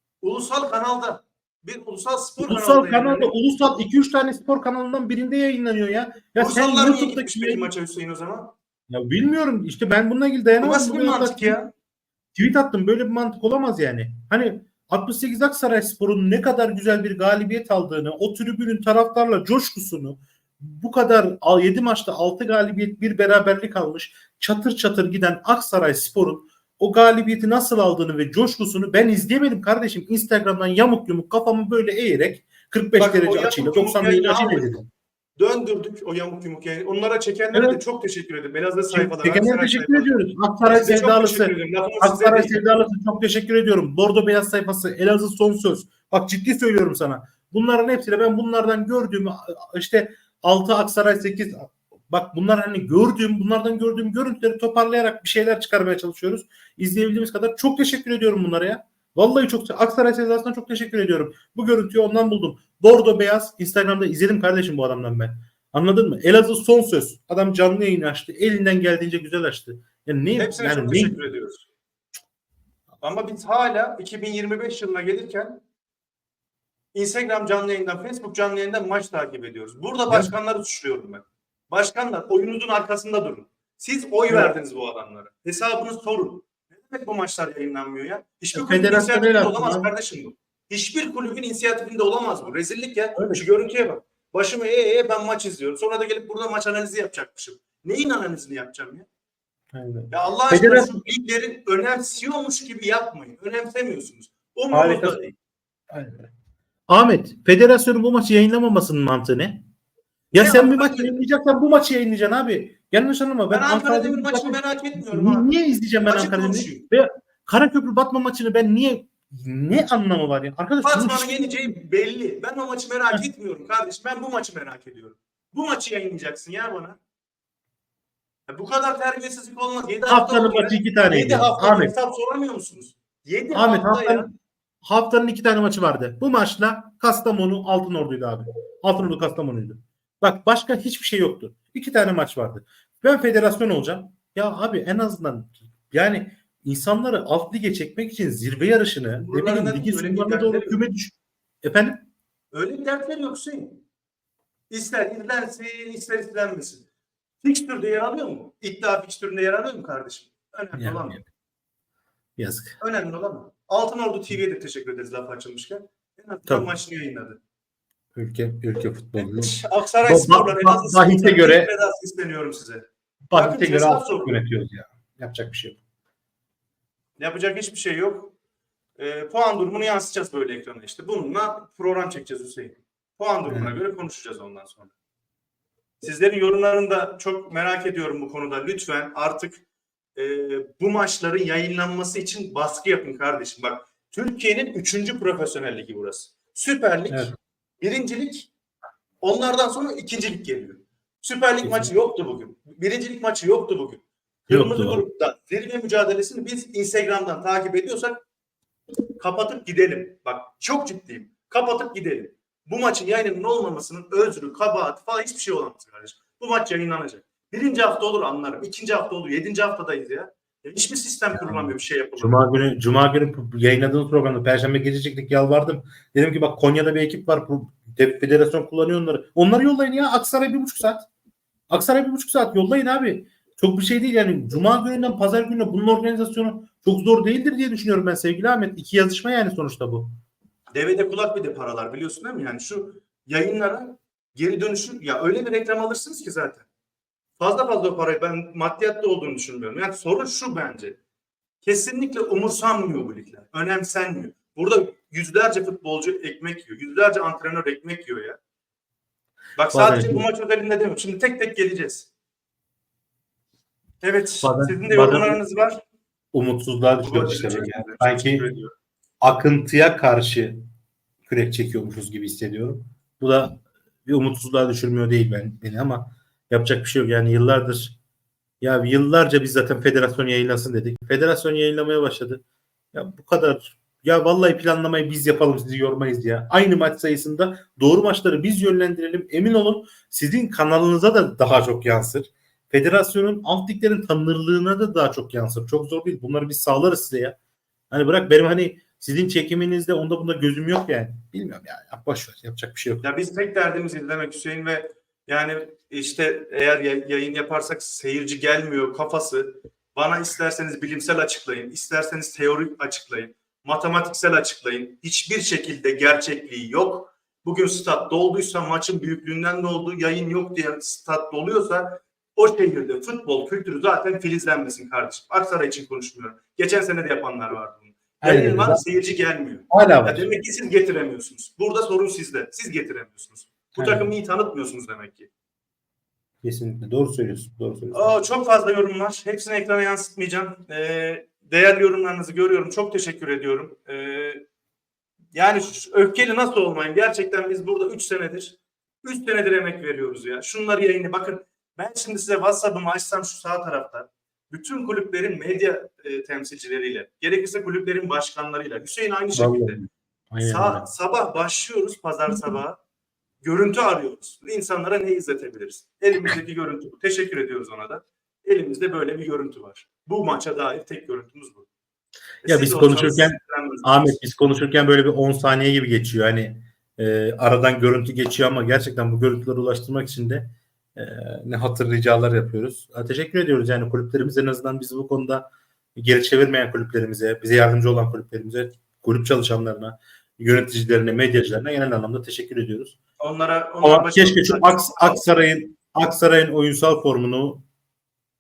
ulusal kanalda bir ulusal spor Ulusal kanalda yayınlanıyor. ulusal 2-3 tane spor kanalından birinde yayınlanıyor ya. Ya sen Bursalılar gitmiş YouTube'daki maça Hüseyin o zaman? Ya bilmiyorum işte ben bununla ilgili Bu dayanamadım. nasıl bir mantık ya? Tweet attım böyle bir mantık olamaz yani. Hani 68 Aksaray Spor'un ne kadar güzel bir galibiyet aldığını, o tribünün taraftarla coşkusunu, bu kadar 7 maçta 6 galibiyet bir beraberlik almış çatır çatır giden Aksaray Spor'un o galibiyeti nasıl aldığını ve coşkusunu ben izleyemedim kardeşim. Instagram'dan yamuk yumuk kafamı böyle eğerek 45 Bak, derece açıyla yumuk 90 derece açıyla aldık. Döndürdük o yamuk yumuk yani. Onlara çekenlere Evet. de çok teşekkür ederim. Elazığ sayfalara. Aksaray teşekkür sayfalara. ediyoruz. Aksaray sevdalısı. Aksaray sevdalısı çok teşekkür ediyorum. Bordo Beyaz sayfası, Elazığ son söz. Bak ciddi söylüyorum sana. Bunların hepsiyle ben bunlardan gördüğüm işte 6 Aksaray 8 bak bunlar hani gördüğüm bunlardan gördüğüm görüntüleri toparlayarak bir şeyler çıkarmaya çalışıyoruz. İzleyebildiğimiz kadar çok teşekkür ediyorum bunlara ya. Vallahi çok Aksaray sevdasına çok teşekkür ediyorum. Bu görüntüyü ondan buldum. Bordo Beyaz Instagram'da izledim kardeşim bu adamdan ben. Anladın mı? Elazığ son söz. Adam canlı yayın açtı. Elinden geldiğince güzel açtı. Yani ne Hepsine yani çok ne teşekkür ediyoruz. Ama biz hala 2025 yılına gelirken Instagram canlı yayından, Facebook canlı yayından maç takip ediyoruz. Burada başkanları suçluyorum ben. Başkanlar oyununuzun arkasında durun. Siz oy Evet. verdiniz bu adamlara. Hesabını sorun. Bu maçlar yayınlanmıyor ya? Hiçbir Ya kulübün inisiyatifinde olamaz kardeşim bu. Hiçbir kulübün inisiyatifinde olamaz bu. Rezillik ya. Öyle. Şu görüntüye bak. Başımı ee ee ben maç izliyorum. Sonra da gelip burada maç analizi yapacakmışım. Neyin analizini yapacağım ya? Aynen. Ya Allah aşkına Federasyon- şu ligleri önemsiyormuş gibi yapmayın. Önemsemiyorsunuz. O Harika. modda değil. Aynen. Ahmet, federasyonun bu maçı yayınlamamasının mantığı ne? Ya Ne sen bir maç yayınlayacaksan bu maçı yayınlayacaksın abi. Yanlış anlama. Ben, Ben, Ankara Demir bir maçını maçı- merak etmiyorum abi. Niye izleyeceğim ben Açık Ankara Demir? Ve Karaköprü Batman maçını ben niye ne anlamı var ya? Arkadaş hiç- yeneceği belli. Ben o maçı merak etmiyorum kardeşim. Ben bu maçı merak ediyorum. Bu maçı yayınlayacaksın ya bana. Ya bu kadar terbiyesizlik olmaz. 7 hafta haftanın ya. maçı iki taneydi. 7 hafta hesap soramıyor musunuz? 7 Ahmet hafta ya. haftanın, haftanın iki tane maçı vardı. Bu maçla Kastamonu Altınordu'ydu abi. Altınordu Kastamonu'ydu. Bak başka hiçbir şey yoktu. İki tane maç vardı. Ben federasyon olacağım. Ya abi en azından yani insanları alt lige çekmek için zirve yarışını ne bileyim ligin sonlarına doğru küme düş. Efendim? Öyle bir dertleri yok Hüseyin. İster izlensin, ister izlenmesin. Fikstürde yer alıyor mu? İddia fikstüründe yer alıyor mu kardeşim? Önemli Yani, olan mı? Yazık. Önemli olan mı? Altınordu TV'ye de teşekkür ederiz laf açılmışken. En azından maçını yayınladı. Ülke ülke futbolu. Aksaray Ba- Spor'la ba- Elazığ bahite göre- bir vedası isteniyorum size. Bakın göre alt yönetiyoruz ya. Yapacak bir şey yok. Yapacak hiçbir şey yok. Ee, puan durumunu yansıtacağız böyle ekrana işte. Bununla program çekeceğiz Hüseyin. Puan durumuna Evet. göre konuşacağız ondan sonra. Sizlerin yorumlarını da çok merak ediyorum bu konuda. Lütfen artık e, bu maçların yayınlanması için baskı yapın kardeşim. Bak Türkiye'nin üçüncü profesyonel ligi burası. Süper Lig, Evet. birincilik, onlardan sonra ikincilik geliyor. Süper Lig maçı yoktu bugün. Birincilik maçı yoktu bugün. Kırmızı Yoktu. grupta zirve mücadelesini biz Instagram'dan takip ediyorsak kapatıp gidelim. Bak çok ciddiyim. Kapatıp gidelim. Bu maçın yayınının olmamasının özrü, kabahati falan hiçbir şey olamaz kardeşim. Bu maç yayınlanacak. Birinci hafta olur anlarım. İkinci hafta olur. Yedinci haftadayız ya. ya hiçbir sistem kurulamıyor bir şey yapılamıyor. Cuma günü Cuma günü yayınladığınız programda Perşembe gece çektik yalvardım. Dedim ki bak Konya'da bir ekip var. Federasyon kullanıyor onları. Onları yollayın ya. Aksaray bir buçuk saat. Aksaray bir buçuk saat yollayın abi. Çok bir şey değil yani. Cuma gününden pazar gününe bunun organizasyonu çok zor değildir diye düşünüyorum ben sevgili Ahmet. İki yazışma yani sonuçta bu. Devede kulak bir de paralar biliyorsun değil mi? Yani şu yayınlara geri dönüşü ya öyle bir reklam alırsınız ki zaten. Fazla fazla parayı ben maddiyatta olduğunu düşünmüyorum. Yani sorun şu bence. Kesinlikle umursanmıyor bu ligler. Önemsenmiyor. Burada yüzlerce futbolcu ekmek yiyor. Yüzlerce antrenör ekmek yiyor ya. Bak sadece Bazen- bu maç özelinde demiyorum. Şimdi tek tek geleceğiz. Evet. Bazen- sizin de bazen- yorumlarınız var. Umutsuzluğa düşüyoruz Bu işte. böyle. Sanki Teşekkür ediyorum. akıntıya karşı kürek çekiyormuşuz gibi hissediyorum. Bu da bir umutsuzluğa düşürmüyor değil ben beni ama yapacak bir şey yok. Yani yıllardır ya yıllarca biz zaten federasyon yayınlasın dedik. Federasyon yayınlamaya başladı. Ya bu kadar ya vallahi planlamayı biz yapalım sizi yormayız ya. Aynı maç sayısında doğru maçları biz yönlendirelim. Emin olun sizin kanalınıza da daha çok yansır. Federasyonun alt liglerin tanınırlığına da daha çok yansır. Çok zor değil. Bunları biz sağlarız size ya. Hani bırak benim hani sizin çekiminizde onda bunda gözüm yok yani. Bilmiyorum ya. ya boş. Yapacak bir şey yok. Ya biz tek derdimiz izlemek Hüseyin ve yani işte eğer ya- yayın yaparsak seyirci gelmiyor kafası. Bana isterseniz bilimsel açıklayın, isterseniz teorik açıklayın, matematiksel açıklayın. Hiçbir şekilde gerçekliği yok. Bugün stat dolduysa maçın büyüklüğünden de oldu. Yayın yok diye stat doluyorsa o şehirde futbol kültürü zaten filizlenmesin kardeşim. Aksaray için konuşmuyorum. Geçen sene de yapanlar vardı bunu. Yayın var, seyirci gelmiyor. Hala var. demek ki siz getiremiyorsunuz. Burada sorun sizde. Siz getiremiyorsunuz. Bu Aynen. takımı iyi tanıtmıyorsunuz demek ki. Kesinlikle. Doğru söylüyorsun. Doğru söylüyorsun. Aa, çok fazla yorum var. Hepsini ekrana yansıtmayacağım. Ee, değerli yorumlarınızı görüyorum. Çok teşekkür ediyorum. Ee, yani öfkeli nasıl olmayın? Gerçekten biz burada 3 senedir 3 senedir emek veriyoruz ya. Şunları yayını bakın. Ben şimdi size WhatsApp'ımı açsam şu sağ tarafta bütün kulüplerin medya e, temsilcileriyle, gerekirse kulüplerin başkanlarıyla, Hüseyin aynı şekilde. Vallahi. Aynen Sa- sabah başlıyoruz pazar sabahı. Görüntü arıyoruz. İnsanlara ne izletebiliriz? Elimizdeki görüntü bu. Teşekkür ediyoruz ona da. Elimizde böyle bir görüntü var. Bu maça dair tek görüntümüz bu. E Ya biz konuşurken-. Ahmet biz konuşurken böyle bir 10 saniye gibi geçiyor. Hani e, aradan görüntü geçiyor ama gerçekten bu görüntüleri ulaştırmak için de e, ne hatır ricalar yapıyoruz. Ha, teşekkür ediyoruz yani kulüplerimiz en azından bizi bu konuda geri çevirmeyen kulüplerimize, bize yardımcı olan kulüplerimize, kulüp çalışanlarına, yöneticilerine, medyacılarına genel anlamda teşekkür ediyoruz. Onlara, onlara Ama keşke şu Aks- Aksaray'ın Aksaray'ın oyunsal formunu